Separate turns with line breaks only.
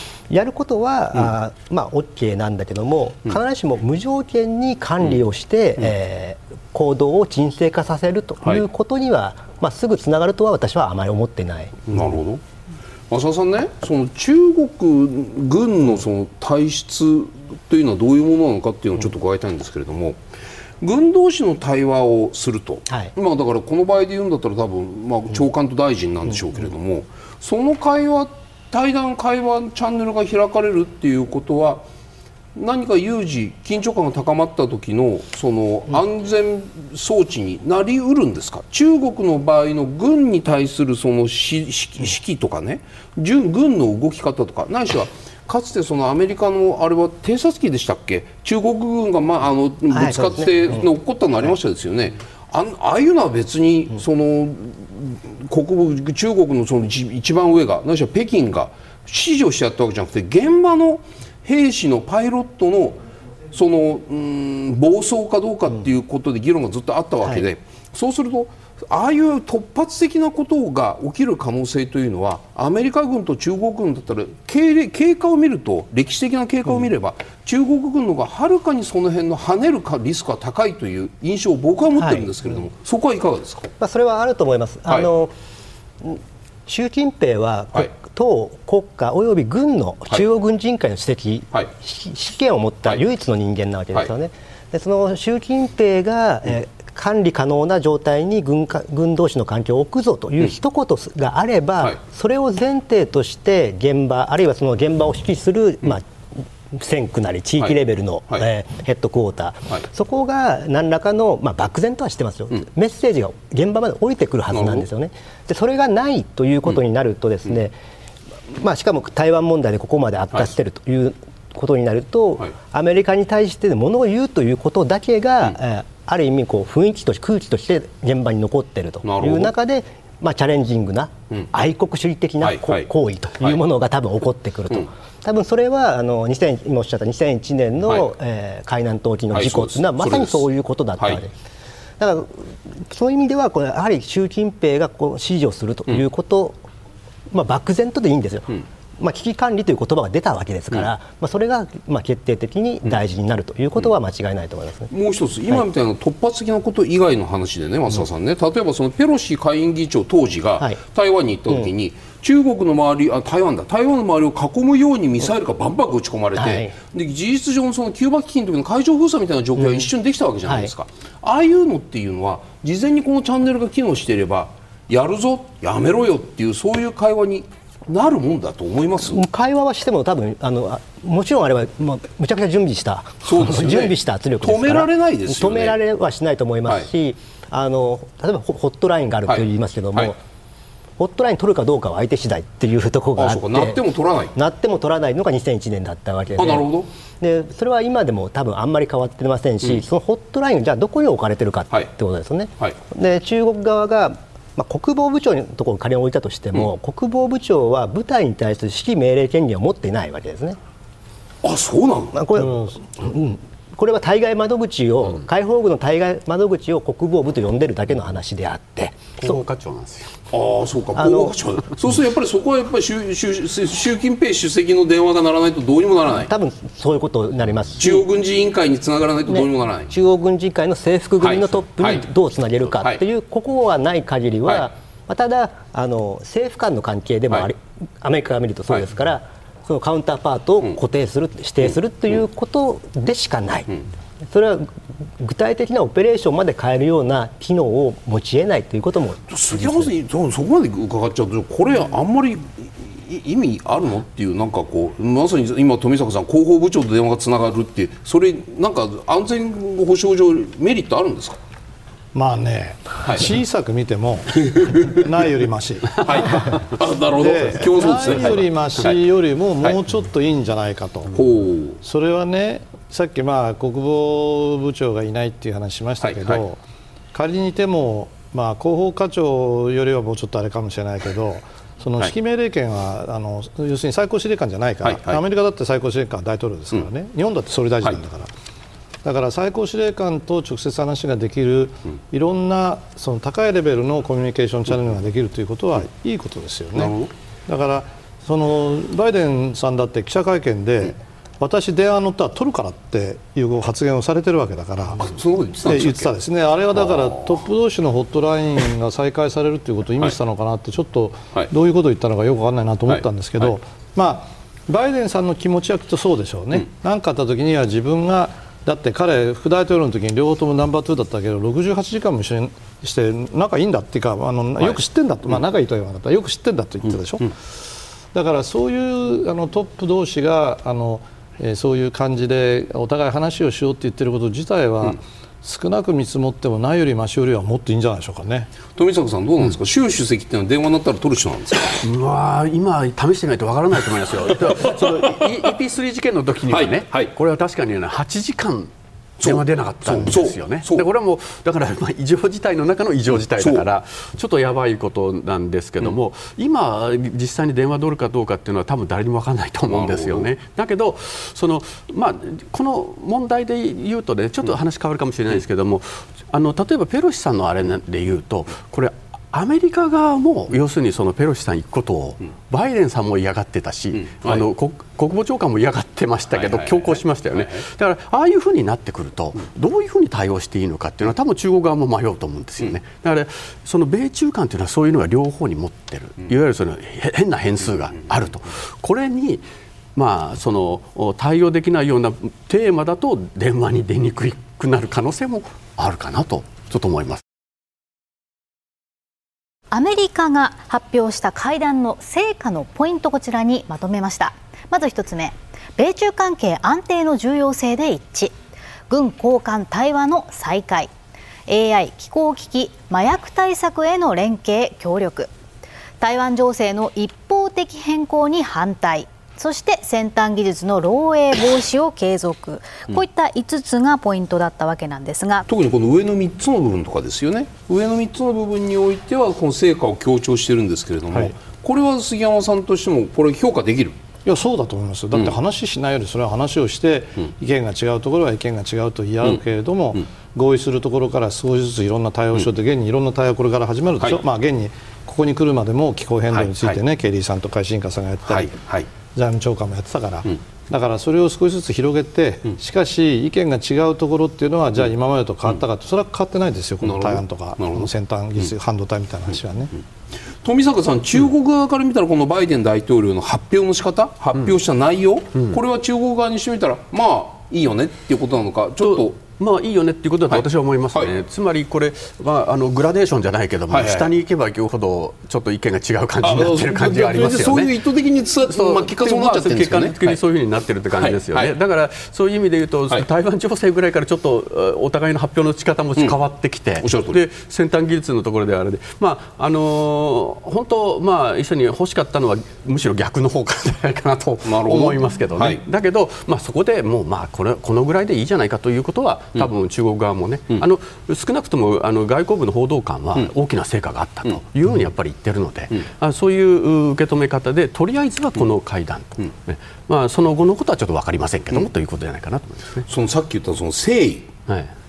やることは、うん、あまあ OK なんだけども必ずしも無条件に管理をして、うん、えー、行動を沈静化させるということには、はい、まあ、すぐつながるとは私はあまり思ってない。
なるほど浅田さんね、その中国軍のその体質というのはどういうものなのかっていうのをちょっと伺いたいんですけれども、軍同士の対話をすると、はい、まあ、だからこの場合で言うんだったら多分、まあ、長官と大臣なんでしょうけれども、その会話対談会話チャンネルが開かれるっていうことは何か有事緊張感が高まった時のその安全装置になりうるんですか、中国の場合の軍に対するその指揮とかね。軍の動き方とか。ないしはかつてそのアメリカのあれは偵察機でしたっけ？中国軍が、まあ、あのぶつかっての起こったのありましたですよね。あああいうのは別にその国部中国のその一番上が何しろ北京が指示をしてやったわけじゃなくて現場の兵士のパイロットのそのうん暴走かどうかっていうことで議論がずっとあったわけで、はい、そうするとああいう突発的なことが起きる可能性というのはアメリカ軍と中国軍だったら経経過を見ると歴史的な経過を見れば、うん、中国軍のがはるかにその辺の跳ねるかリスクが高いという印象を僕は持ってるんですけれども、はい、そこはいかがですか、
まあ、それはあると思います。はい、あの習近平は、はい、党国家および軍の中央軍人会の主席、はい、指揮権を持った唯一の人間なわけですよね。でその習近平が、えー管理可能な状態に軍か軍同士の関係を置くぞという一言があれば、うんはい、それを前提として現場あるいはその現場を指揮する、まあ、選区なり地域レベルの、はい、えー、ヘッドクォーター、はい、そこが何らかの、まあ、漠然とはしてますよ、うん、メッセージが現場まで降りてくるはずなんですよね。でそれがないということになるとですね、うん、まあ、しかも台湾問題でここまで悪化しているということになると、はい、アメリカに対してものを言うということだけが、うん、えーある意味こう雰囲気として空気として現場に残っているという中で、まあ、チャレンジングな愛国主義的な行為というものが多分起こってくると。多分それはあの2000今おっしゃった2001年の、はい、えー、海南島沖の事故というのは、まさにそういうことだったわけです。だからそういう意味ではこれやはり習近平がこう指示をするということ、うん、まあ、漠然とでいいんですよ。うん。まあ、危機管理という言葉が出たわけですから、うん、まあ、それがまあ決定的に大事になるということは間違いないと思いますね、
もう一つ、今みたいな突発的なこと以外の話でね、増田さんね、例えばそのペロシ下院議長当時が台湾に行った時に、中国の周りあ台湾だ。台湾の周りを囲むようにミサイルがバンバン撃ち込まれて、はい、で事実上のそのキューバ危機の時の海上封鎖みたいな状況が一瞬できたわけじゃないですか、うんはい、ああいうのっていうのは事前にこのチャンネルが機能していればやるぞやめろよっていうそういう会話になるもんだと思います？
会話はしても多分あのもちろんあれは、まあ、むちゃくちゃ準備したね、準備した圧力
止められないです
よ、ね、止められはしないと思いますし、はい、あの例えばホットラインがあると言いますけども、はい。はい、ホットライン取るかどうかは相手次第っていうところがあって
なっても取らない。
なっても取らないのが2001年だったわけでなるほど。でそれは今でも多分あんまり変わってませんし、うん、そのホットラインじゃあどこに置かれてるかってことですよね。で中国側がまあ、国防部長のところに仮に置いたとしても、うん、国防部長は部隊に対する指揮命令権限を持っていないわけですね。
あそうなの、まあ、
これ、うん、うん。これは対外窓口を、解放軍の対外窓口を国防部と呼んでるだけの話であって、
広報課長なんですよ。
ああそうか。広報課長そうするとやっぱりそこはやっぱり習習習近平主席の電話が鳴らないとどうにもならない。
多分そういうことになります。
中央軍事委員会につながらないとどうにもならない、ね、
中央軍事委員会の制服組のトップにどうつなげるかっていう、ここはない限りは、はい、まあ、ただあの政府間の関係でもあり、はい、アメリカが見るとそうですから、そのカウンターパートを固定する、うん、指定するということでしかない。うん。それは具体的なオペレーションまで変えるような機能を持ち得ないということも。
杉山さんそこまで伺っちゃうとこれあんまり意味あるのっていうなんかこうまさに今富坂さん広報部長と電話がつながるってそれなんか安全保障上メリットあるんですか？
まあね、はい、小さく見ても ないよりまし、はい、
あなるほど。
競争ですね。ないよりましよりももうちょっといいんじゃないかと、はい、それはねさっきまあ国防部長がいないっていう話しましたけど、はいはい、仮にいてもまあ、広報課長よりはもうちょっとあれかもしれないけどその指揮命令権は、はい、あの要するに最高司令官じゃないから、はいはい、アメリカだって最高司令官は大統領ですからね、うん、日本だって総理大臣なんだから。だから最高司令官と直接話ができる、いろんなその高いレベルのコミュニケーションチャンネルができるということはいいことですよね。だからそのバイデンさんだって記者会見で、私、電話乗ったら取るからっていう発言をされてるわけだから、
そう言
ってたですね、あれはだからトップ同士のホットラインが再開されるということを意味したのかなって、ちょっとどういうことを言ったのかよく分からないなと思ったんですけど、まあ、バイデンさんの気持ちはきっとそうでしょうね、何、うん、かあった時には自分がだって彼、副大統領の時に両方ともナンバー2だったけど68時間も一緒にして仲いいんだっていうかあの、よく知ってんだと、まあ、仲いいとは言わなかった。よく知ってんだと言ってたでしょ、うん。うん、だからそういうあのトップ同士があのえー、そういう感じでお互い話をしようって言ってること自体は、少なく見積もってもないよりましよりはもっといいんじゃないでしょうかね。
富坂さん、どうなんですか、うん、習主席っていうのは電話になったら取る人なんですか？
うわ今、試してないとわからないと思いますよ、その EP3 事件の時にはね、はいはい、これは確かに、ね、8時間電話出なかったんですよね。でこれはもうだからまあ異常事態の中の異常事態だからちょっとやばいことなんですけども、うん、今実際に電話取るかどうかっていうのは多分誰にも分からないと思うんですよね。だけどそのまあこの問題で言うとねちょっと話変わるかもしれないですけども、あの例えばペロシさんのあれで言うとこれアメリカ側も要するにそのペロシさん行くことをバイデンさんも嫌がってたし、あの国防長官も嫌がってましたけど強行しましたよね、だからああいうふうになってくるとどういうふうに対応していいのかっていうのは多分中国側も迷うと思うんですよね、だからその米中間というのはそういうのが両方に持ってる、いわゆるその変な変数があると、これにまあその対応できないようなテーマだと電話に出にくくなる可能性もあるかなとちょっと思います。
アメリカが発表した会談の成果のポイントこちらにまとめました。まず1つ目米中関係安定の重要性で一致。軍高官対話の再開。AI 気候危機麻薬対策への連携協力。台湾情勢の一方的変更に反対。そして先端技術の漏洩防止を継続、こういった5つがポイントだったわけなんですが。
特にこの上の3つの部分とかですよね。上の3つの部分においてはこの成果を強調してるんですけれども、はい、これは杉山さんとしてもこれ評価できる？
いやそうだと思いますだって話しないよりそれは話をして意見が違うところは意見が違うと言い合うけれども、合意するところから少しずついろんな対応をしようと、現にいろんな対応これから始まるでしょ、はい、まあ、現にここに来るまでも気候変動についてね、ケリーさんと海進化さんがやったり、財務長官もやってたから、うん、だからそれを少しずつ広げて、うん、しかし意見が違うところっていうのはじゃあ今までと変わったかってそれは変わってないですよ、この台湾とかこの先端技術、半導体みたいな話はね。
富坂さん、中国側から見たらこのバイデン大統領の発表の仕方、発表した内容、これは中国側にしてみたらまあいいよねっていうことなのかちょっと。
まあいいよねっていうことだと私は思いますね、はい。はい、つまりこれ、まあ、あのグラデーションじゃないけども、はいはい、下に行けば行くほどちょっと意見が違う感じになってる感じがありますよね。
そういう意図的につそう、まあ、結果そうなっちゃってるんですかね、
結果的にそういうふうになってるって感じですよね、だからそういう意味で言うと、台湾情勢ぐらいからちょっとお互いの発表の仕方も変わってきて、うん、で先端技術のところであれで、まああのー、本当、まあ、一緒に欲しかったのはむしろ逆の方かじゃないかなと思いますけどね、だけど、まあ、そこでもう、まあ、これこのぐらいでいいじゃないかということは多分中国側側もね、うん、あの少なくともあの外交部の報道官は大きな成果があったというふうにやっぱり言ってるので、あそういう受け止め方でとりあえずはこの会談と、ね、まあ、その後のことはちょっと分かりませんけども、ということじゃないかなと思いますね。
そのさっき言ったその誠意、はい、